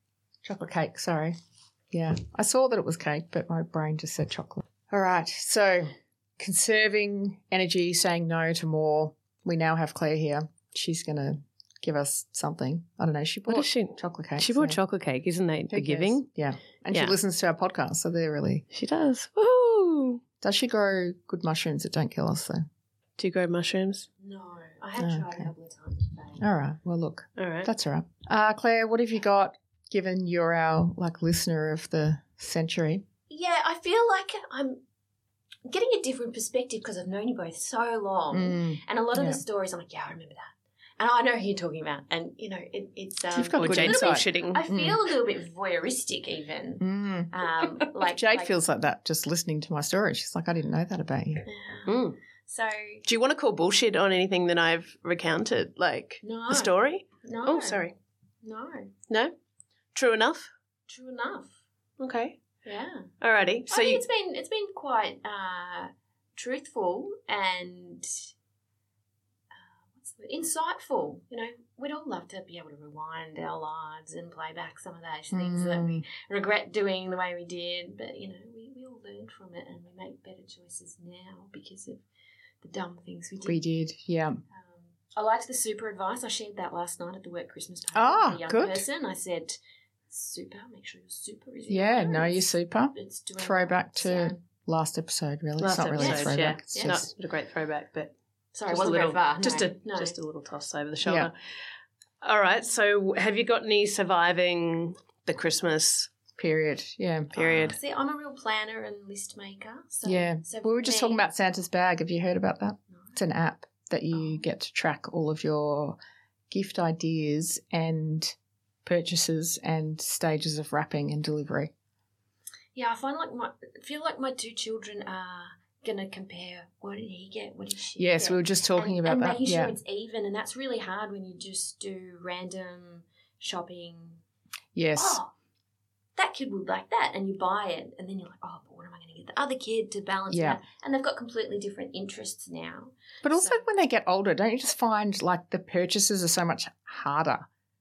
chocolate cake. Sorry. Yeah, I saw that it was cake, but my brain just said chocolate. All right. So, conserving energy, saying no to more. We now have Claire here. She's going to give us something. I don't know. She What is bought she? chocolate cake. She bought chocolate cake, isn't that the giving? Yeah. And Yeah. she listens to our podcast, so they're really She does. Woohoo! Does she grow good mushrooms that don't kill us though? Do you grow mushrooms? No, I have Oh, tried okay. a couple of times. but All right. Well, look, All right. that's all right. Uh, Claire, what have you got? Given you're our like listener of the century, Yeah, I feel like I'm getting a different perspective because I've known you both so long, and a lot of Mm. yeah. the stories I'm like, yeah, I remember that, and I know who you're talking about, and you know, it, it's. Um, You've got Mm. or good Jade's insight. bullshitting. I feel a little bit voyeuristic, even. Mm. Um, like Jade like- feels like that just listening to my story. She's like, I didn't know that about you. Mm. So Do you want to call bullshit on anything that I've recounted? Like no the story? No. Oh, sorry. No, No? True enough? true enough. Okay. Yeah. Alrighty. I So think you, it's been it's been quite uh, truthful and uh, what's the word? insightful. You know, we'd all love to be able to rewind our lives and play back some of those things that we Mm. regret doing the way we did. But you know, we, we all learned from it and we make better choices now because of the dumb things we did. We did, yeah. Um, I liked the super advice. I shared that last night at the work Christmas party. Ah, with a young good. person. I said, "Super, make sure your super is in Yeah, order. know your It's- super. It's doing Throwback well." to last episode, really. Last it's not really a episode, throwback. yeah. It's Yeah. just not a great throwback, but Sorry, Just it wasn't a little, very far. Just no, a no. just a little toss over the shoulder. All right. So, have you got any surviving the Christmas period. Yeah. period? Oh, See, I'm a real planner and list maker. So, Yeah. So We were just talking me- about Santa's bag. Have you heard about that? It's an app that you Oh. get to track all of your gift ideas and purchases and stages of wrapping and delivery. Yeah, I find like my feel like my two children are gonna compare. What did he get? What did she? Yes, get? we were just talking and, about and that. making yeah. sure it's even, and that's really hard when you just do random shopping. yes. Oh, that kid would like that, and you buy it, and then you're like, oh, but what am I going to get the other kid to balance Yeah. it out? And they've got completely different interests now. but also so- when they get older, don't you just find like the purchases are so much harder